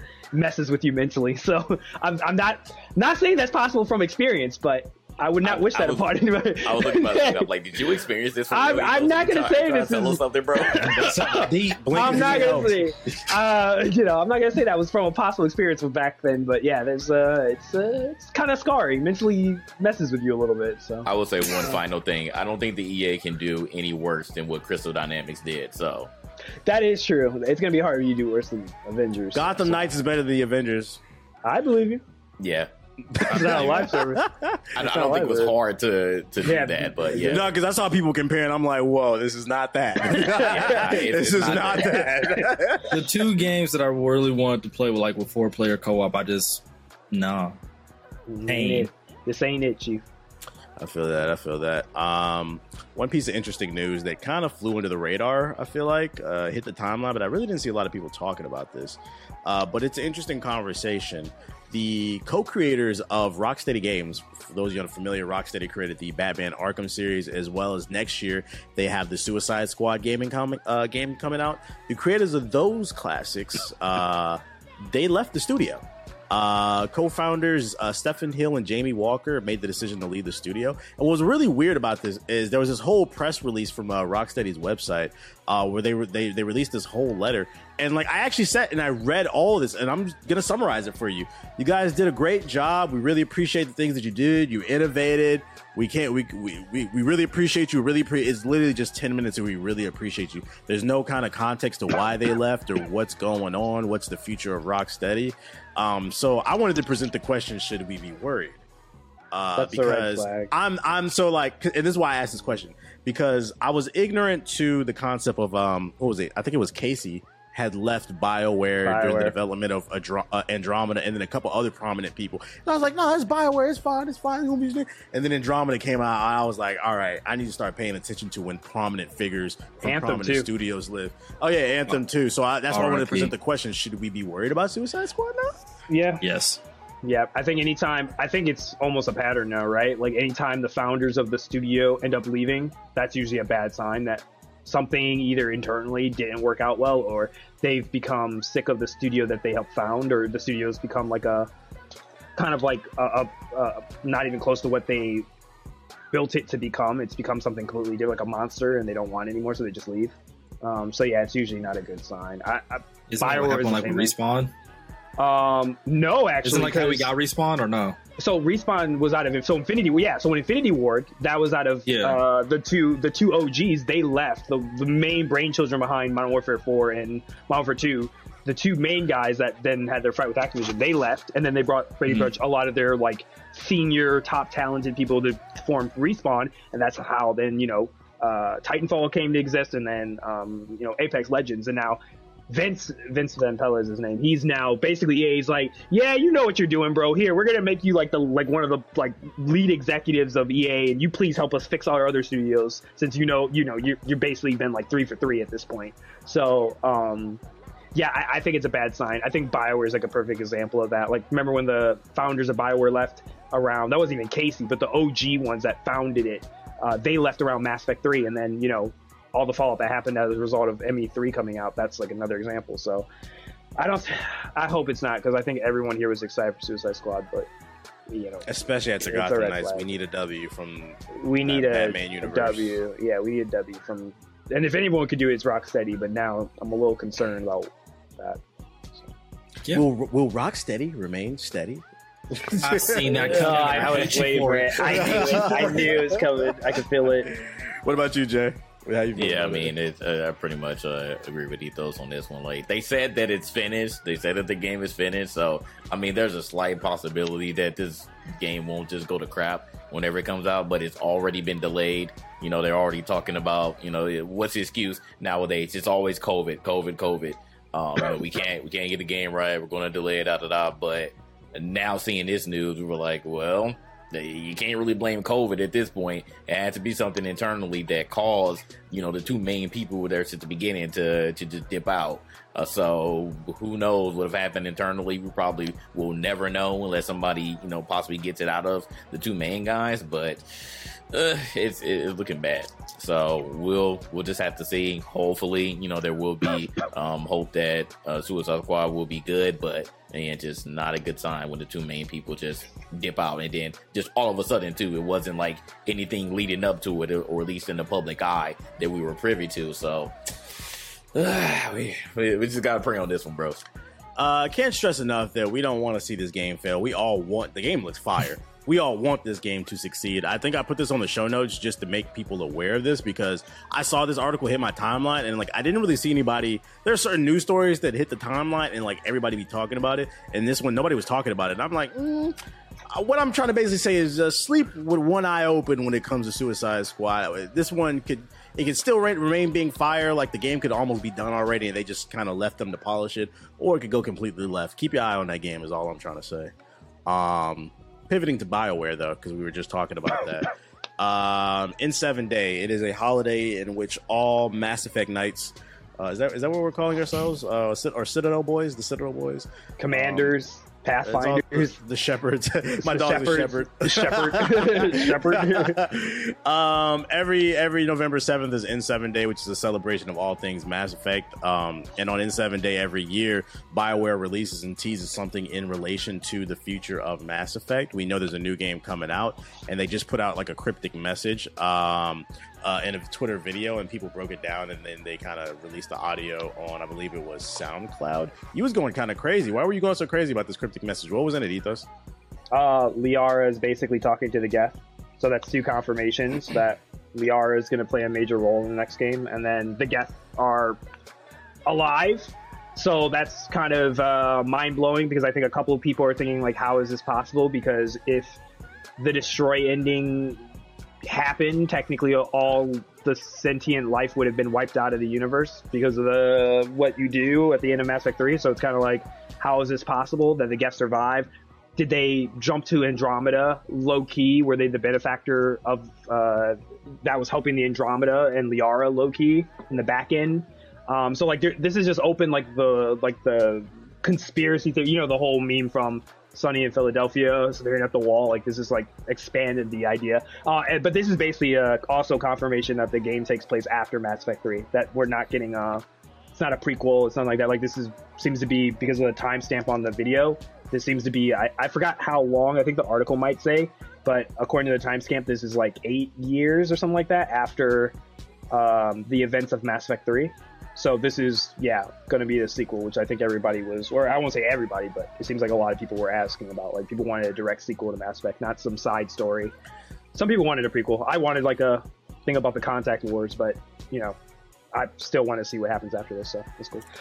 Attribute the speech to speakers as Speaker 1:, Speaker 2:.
Speaker 1: messes with you mentally. So I'm I'm not not saying that's possible from experience, but I would not
Speaker 2: I-
Speaker 1: wish
Speaker 2: I
Speaker 1: that
Speaker 2: was-
Speaker 1: upon anybody.
Speaker 2: I was looking about it. I'm like, did you experience this?
Speaker 1: I'm- I'm not gonna say this is-
Speaker 2: something, bro.
Speaker 3: deep.
Speaker 1: I'm not gonna say, uh, you know, I'm not gonna say that was from a possible experience from back then, but yeah, there's, uh, it's, uh, it's kind of scarring. Mentally messes with you a little bit. So
Speaker 2: I will say one final thing. I don't think the EA can do any worse than what Crystal Dynamics did. So
Speaker 1: that is true. It's gonna be hard if you do worse than Avengers.
Speaker 4: Gotham Knights is better than the Avengers.
Speaker 1: I believe you.
Speaker 2: yeah,
Speaker 1: It's not a live service.
Speaker 2: I, I don't think it was
Speaker 1: live.
Speaker 2: hard to to
Speaker 1: Yeah.
Speaker 2: do that, but yeah.
Speaker 4: No, because I saw people comparing. I'm like, whoa, this is not that.
Speaker 2: it's
Speaker 4: this is
Speaker 2: not
Speaker 4: not that.
Speaker 3: the two games that I really wanted to play with like with four player co op, I just no. Pain.
Speaker 1: This ain't it, Chief.
Speaker 4: I feel that. I feel that. Um, one piece of interesting news that kind of flew under the radar. I feel like uh, hit the timeline, but I really didn't see a lot of people talking about this. Uh, but it's an interesting conversation. The co-creators of Rocksteady Games, for those of you unfamiliar, Rocksteady created the Batman Arkham series, as well as next year they have the Suicide Squad gaming uh, game coming out. The creators of those classics, uh, they left the studio. Uh, co-founders uh, Sefton Hill and Jamie Walker made the decision to leave the studio. And what was really weird about this is there was this whole press release from uh, Rocksteady's website uh, where they, re- they they released this whole letter. And like I actually sat and I read all this, and I'm gonna summarize it for you. You guys did a great job. We really appreciate the things that you did. You innovated. We can't. We we, we, we really appreciate you. Really, pre- it's literally just ten minutes, and we really appreciate you. There's no kind of context to why they left or what's going on. What's the future of Rocksteady? Um, so I wanted to present the question: Should we be worried? Uh, because
Speaker 1: flag.
Speaker 4: I'm I'm so like, and this is why I asked this question because I was ignorant to the concept of um, what was it? I think it was Casey had left BioWare, during the development of Andro- uh, Andromeda, and then a couple other prominent people. And I was like, no, it's BioWare, it's fine, it's fine. it's gonna be good." And then Andromeda came out, I was like, all right, I need to start paying attention to when prominent figures from
Speaker 1: Anthem,
Speaker 4: prominent
Speaker 1: too.
Speaker 4: studios live. Oh yeah, Anthem too. So I, that's why I wanted to present the question: Should we be worried about Suicide Squad now?
Speaker 1: Yeah.
Speaker 3: Yes.
Speaker 1: Yeah, I think anytime, I think it's almost a pattern now, right? Like anytime the founders of the studio end up leaving, that's usually a bad sign that something either internally didn't work out well or they've become sick of the studio that they helped found or the studio's become like a kind of like a, a, a not even close to what they built it to become. It's become something completely different, like a monster, and they don't want it anymore, so they just leave. Um, so yeah, it's usually not a good sign. I, I,
Speaker 3: Isn't that what happened like with respawn?
Speaker 1: Um, no, actually,
Speaker 3: Isn't like how we got respawn or no?
Speaker 1: so respawn was out of it. So Infinity, yeah. So when Infinity Ward, that was out of
Speaker 3: Yeah.
Speaker 1: uh, the two the two OGs. They left the the main brain children behind Modern Warfare Four and Modern Warfare Two. The two main guys that then had their fight with Activision, they left, and then they brought pretty
Speaker 3: Mhm.
Speaker 1: much a lot of their like senior, top talented people to form Respawn, and that's how then you know uh, Titanfall came to exist, and then um, you know Apex Legends, and now Vince Vince Zampella is his name. He's now basically EA's like, yeah, you know what you're doing, bro. Here, we're gonna make you like the like one of the like lead executives of EA, and you please help us fix all our other studios since you know you know you're you're basically been like three for three at this point. So um, yeah, I, I think it's a bad sign. I think Bioware is like a perfect example of that. Like, remember when the founders of Bioware left around? That wasn't even Casey, but the OG ones that founded it, uh, they left around Mass Effect three, and then you know all the fallout that happened as a result of ME3 coming out. That's like another example. So I don't. I hope it's not because I think everyone here was excited for Suicide Squad, but you know
Speaker 4: Especially at
Speaker 1: It's a
Speaker 4: Gotham
Speaker 1: red
Speaker 4: Knights, we need a W from.
Speaker 1: we need
Speaker 4: That
Speaker 1: a,
Speaker 4: Batman
Speaker 1: a
Speaker 4: universe.
Speaker 1: W. Yeah, we need a W from. And if anyone could do it, it's Rocksteady. But now I'm a little concerned about that.
Speaker 3: Yeah.
Speaker 4: Will Will Rocksteady remain steady?
Speaker 3: I've seen that
Speaker 1: Oh,
Speaker 3: coming.
Speaker 1: I
Speaker 3: I
Speaker 1: was
Speaker 3: was
Speaker 1: waiting for it. I knew it. I knew it was coming. I could feel it.
Speaker 4: What about you, Jay?
Speaker 2: Yeah, I mean, it, uh, I pretty much uh, agree with Ethos on this one. Like, they said that it's finished. They said that the game is finished. So, I mean, there's a slight possibility that this game won't just go to crap whenever it comes out, but it's already been delayed. You know, they're already talking about, you know, what's the excuse nowadays? It's always COVID, COVID, COVID. Um, you know, we can't, we can't get the game right. We're going to delay it, da da da. But now seeing this news, we were like, well, you can't really blame COVID at this point. It had to be something internally that caused, you know, the two main people were there since the beginning to to just dip out. Uh, so who knows what have happened internally? We probably will never know unless somebody, you know, possibly gets it out of the two main guys. But uh, it's it's looking bad. So we'll we'll just have to see. Hopefully, you know, there will be um, hope that uh, Suicide Squad will be good, but and just not a good sign when the two main people just dip out and then just all of a sudden too it wasn't like anything leading up to it or, at least in the public eye that we were privy to so we, we, we just gotta pray on this one bros
Speaker 4: Uh, can't stress enough that we don't want to see this game fail. We all want the game looks fire. We all want this game to succeed. I think I put this on the show notes just to make people aware of this because I saw this article hit my timeline and like I didn't really see anybody. There are certain news stories that hit the timeline and like everybody be talking about it, and this one nobody was talking about it. And I'm like, mm, uh, what I'm trying to basically say is uh, sleep with one eye open when it comes to Suicide Squad. This one could it could still remain being fire. Like the game could almost be done already, and they just kind of left them to polish it, or it could go completely left. Keep your eye on that game. Is all I'm trying to say. Um, pivoting to Bioware though, because we were just talking about that. um, N Seven Day, it is a holiday in which all Mass Effect knights. Uh, is that is that what we're calling ourselves? Uh, or Citadel Boys, the Citadel Boys.
Speaker 1: Commanders,
Speaker 4: It's all-
Speaker 1: Pathfinders.
Speaker 4: the Shepards. My
Speaker 1: dog
Speaker 4: dog's a shepherd.
Speaker 1: Shepherd. Shepherd.
Speaker 4: um, every every November seventh is N Seven Day, which is a celebration of all things Mass Effect. Um, and on N Seven Day every year, Bioware releases and teases something in relation to the future of Mass Effect. We know there's a new game coming out, and they just put out like a cryptic message. Um, uh, in a Twitter video, and people broke it down, and then they kind of released the audio on, I believe it was SoundCloud. You was going kind of crazy. Why were you going so crazy about this cryptic message? What was in it, Ethos?
Speaker 1: uh, Liara is basically talking to the Geth. So that's two confirmations that Liara is going to play a major role in the next game, and then the Geth are alive. So that's kind of uh, mind blowing because I think a couple of people are thinking like, how is this possible? Because if the destroy ending happened, technically all the sentient life would have been wiped out of the universe because of the what you do at the end of Mass Effect 3. So it's kind of like, how is this possible that the Geth survive? Did they jump to Andromeda low key? Were they the benefactor of uh, that was helping the Andromeda and Liara low key in the back end? Um, so like there, this is just open like the like the conspiracy theory. You know the whole meme from Sunny in Philadelphia staring at the wall. Like this is like expanded the idea. Uh, and, but this is basically uh, also confirmation that the game takes place after Mass Effect 3. That we're not getting uh it's not a prequel. It's not like that. Like this is seems to be because of the timestamp on the video. This seems to be I, I forgot how long. I think the article might say but according to the timestamp, this is like eight years or something like that after um, the events of Mass Effect 3. So this is, yeah, going to be the sequel, which I think everybody was, or I won't say everybody, but it seems like a lot of people were asking about. Like people wanted a direct sequel to Mass Effect, not some side story. Some people wanted a prequel. I wanted like a thing about the Contact Wars, but you know, I still want to see what happens after this. So it's cool.